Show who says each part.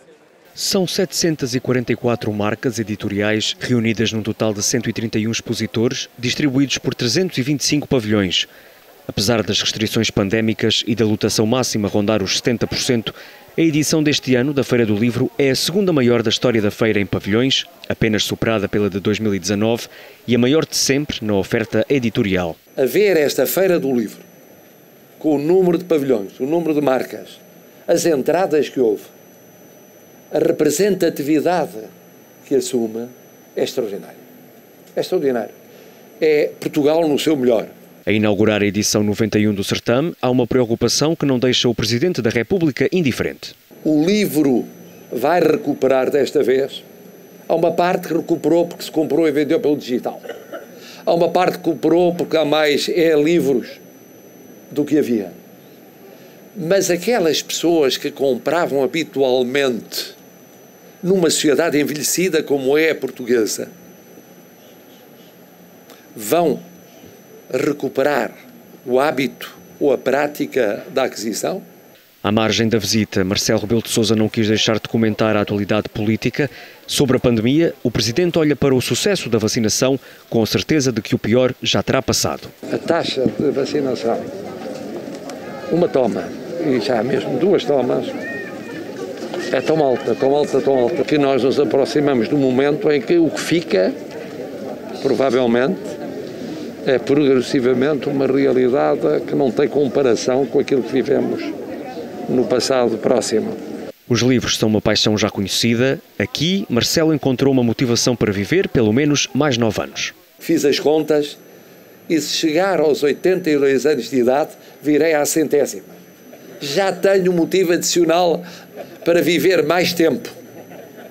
Speaker 1: São 744 marcas editoriais reunidas num total de 131 expositores, distribuídos por 325 pavilhões. Apesar das restrições pandémicas e da lotação máxima rondar os 70%, a edição deste ano da Feira do Livro é a segunda maior da história da feira em pavilhões, apenas superada pela de 2019, e a maior de sempre na oferta editorial.
Speaker 2: A ver esta Feira do Livro, com o número de pavilhões, o número de marcas, as entradas que houve, a representatividade que assume, é extraordinário. É extraordinário. É Portugal no seu melhor.
Speaker 1: A inaugurar a edição 91 do certame, há uma preocupação que não deixa o Presidente da República indiferente.
Speaker 2: O livro vai recuperar desta vez. Há uma parte que recuperou porque se comprou e vendeu pelo digital. Há uma parte que recuperou porque há mais é livros do que havia. Mas aquelas pessoas que compravam habitualmente numa sociedade envelhecida como é a portuguesa vão recuperar o hábito ou a prática da aquisição?
Speaker 1: À margem da visita, Marcelo Rebelo de Sousa não quis deixar de comentar a atualidade política. Sobre a pandemia, o presidente olha para o sucesso da vacinação com a certeza de que o pior já terá passado.
Speaker 2: A taxa de vacinação, uma toma e já mesmo duas tomas, é tão alta, tão alta, tão alta, que nós nos aproximamos do momento em que o que fica, provavelmente, é progressivamente uma realidade que não tem comparação com aquilo que vivemos no passado próximo.
Speaker 1: Os livros são uma paixão já conhecida. Aqui, Marcelo encontrou uma motivação para viver pelo menos mais nove anos.
Speaker 2: Fiz as contas e se chegar aos 82 anos de idade, virei à centésima. Já tenho motivo adicional para viver mais tempo.